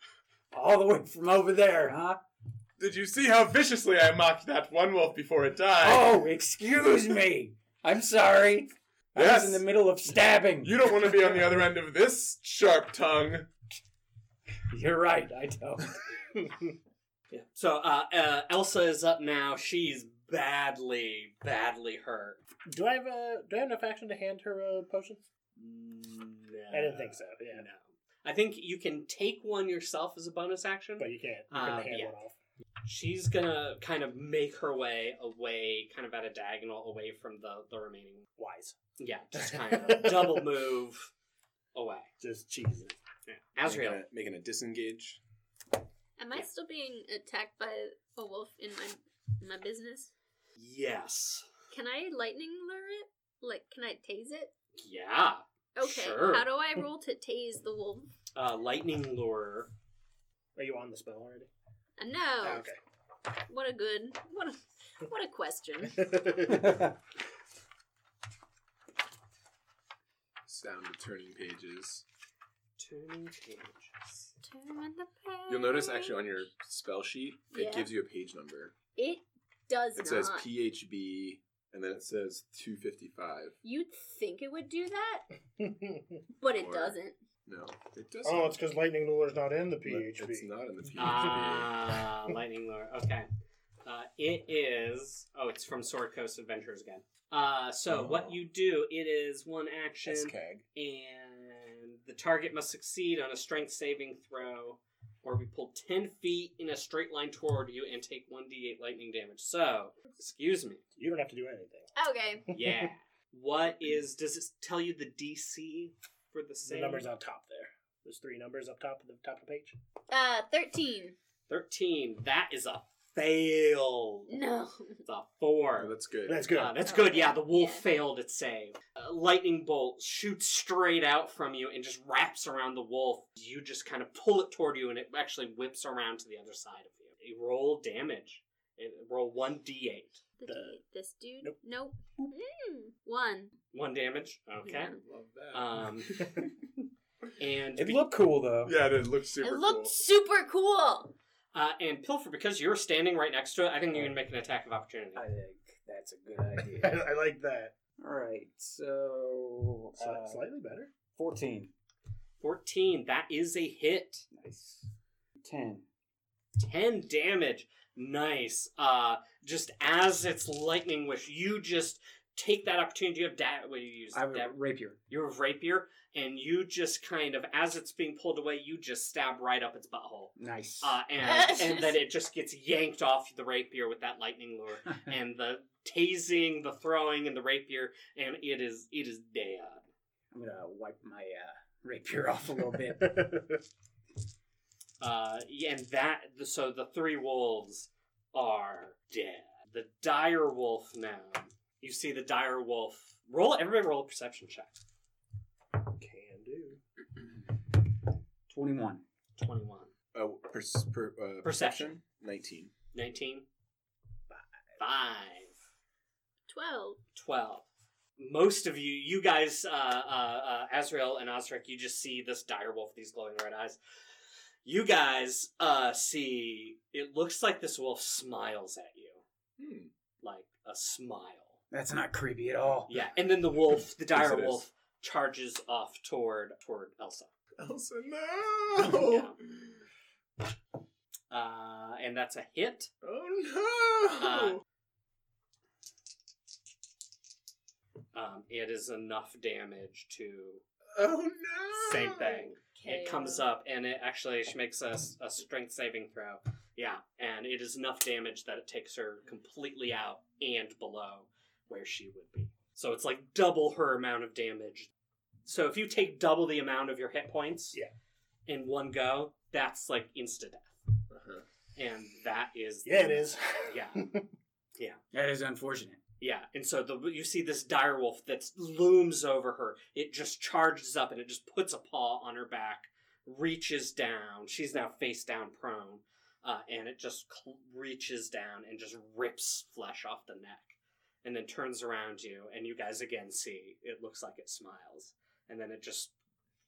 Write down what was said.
All the way from over there, huh? Did you see how viciously I mocked that one wolf before it died? Oh, excuse me. I'm sorry. I Yes. was in the middle of stabbing. You don't want to be on the other end of this sharp tongue. You're right. I don't. Yeah. So uh, uh, Elsa is up now. She's badly, badly hurt. do I have a do I have enough action to hand her a potion? I didn't think so. Yeah, No. I think you can take one yourself as a bonus action. but you can't. You can Uh, hand yeah. one off. She's gonna kind of make her way away, kind of at a diagonal away from the the remaining. Wise, Yeah, just kind of double move away. just cheese. it. Yeah. Azrael. making a disengage. Am I still being attacked by a wolf in my my business? Yes. Can I lightning lure it? Like, can I tase it? Yeah. Okay. Sure. How do I roll to tase the wolf? Uh, lightning lure. Are you on the spell already? Uh, no. Oh, What a good what a what a question. okay. Sound of turning pages. Turning pages. Turn the You'll notice page. actually on your spell sheet, Yeah. it gives you a page number. it does It not. says PHB, and then it says 255. You'd think it would do that, but it Or- doesn't. No, it doesn't. oh, it's because lightning lure's not in the PHB. It's not in the PHB. Ah, lightning lure. Okay. Uh, it is. Oh, it's from Sword Coast Adventures again. Uh, so Oh. what you do? It is one action, SCAG. and the target must succeed on a Strength saving throw, or be pulled ten feet in a straight line toward you and take one d8 lightning damage. So, excuse me. You don't have to do anything. Okay. Yeah. what is? Does it tell you the DC for the The same? numbers on top there. There's three numbers up top of the top of the page. Uh, thirteen. Thirteen. That is a fail. No. It's a four. Oh, that's good. That's good. Um, Uh, that's good. Yeah, the wolf Yeah. failed its save. A lightning bolt shoots straight out from you and just wraps around the wolf. You just kind of pull it toward you, and it actually whips around to the other side of you. You roll damage. It, roll one d8. The, Uh, The- this dude. Nope. Nope. Mm. One. One damage. Okay. Yeah. Love that. Um, and It be- looked cool though. yeah, it looks super it looked cool. super cool. uh, and pilfer because you're standing right next to it. I think you can make an attack of opportunity. I think that's a good I, idea. I like that. All right, so Sli- uh, slightly better. fourteen. Fourteen. That is a hit. Nice. Ten. 10 damage. Nice. Uh, just as it's lightning wish, you just take that opportunity. You have da- what do you use? I have a Dab- rapier. you have rapier, and you just kind of, as it's being pulled away, you just stab right up its butthole. Nice. Uh, and, and then it just gets yanked off the rapier with that lightning lure, and the tasing, the throwing, and the rapier, and it is it is dead. I'm gonna wipe my uh, rapier off a little bit. Uh, yeah, and that so the three wolves are dead. The dire wolf now. You see the dire wolf. Roll everybody. Roll a perception check. Can do. Twenty-one. 21. Oh, pers- per, uh, Perception. 19. 19. Five. Twelve. 12. Most of you, you guys, uh, uh, uh, Azrael and Osric, you just see this dire wolf, these glowing red eyes. You guys uh, see, it looks like this wolf smiles at you. Hmm. Like a smile. That's not creepy at all. Yeah, and then the wolf, the dire it is. wolf, charges off toward toward Elsa. Elsa, no! Uh, and that's a hit. Oh no! Uh, Um, it is enough damage to oh no! Ah. same thing. It KO. comes up and it actually she makes a, s- a strength saving throw. Yeah, and it is enough damage that it takes her completely out and below where she would be. So it's like double her amount of damage. So if you take double the amount of your hit points Yeah. in one go, that's like insta death. Uh-huh. And that is Yeah, it is. Yeah. That is unfortunate. Yeah, and so the, you see this direwolf that looms over her. It just charges up and it just puts a paw on her back, reaches down. She's now face down prone, uh, and it just cl- reaches down and just rips flesh off the neck, and then turns around you, and you guys again see it looks like it smiles, and then it just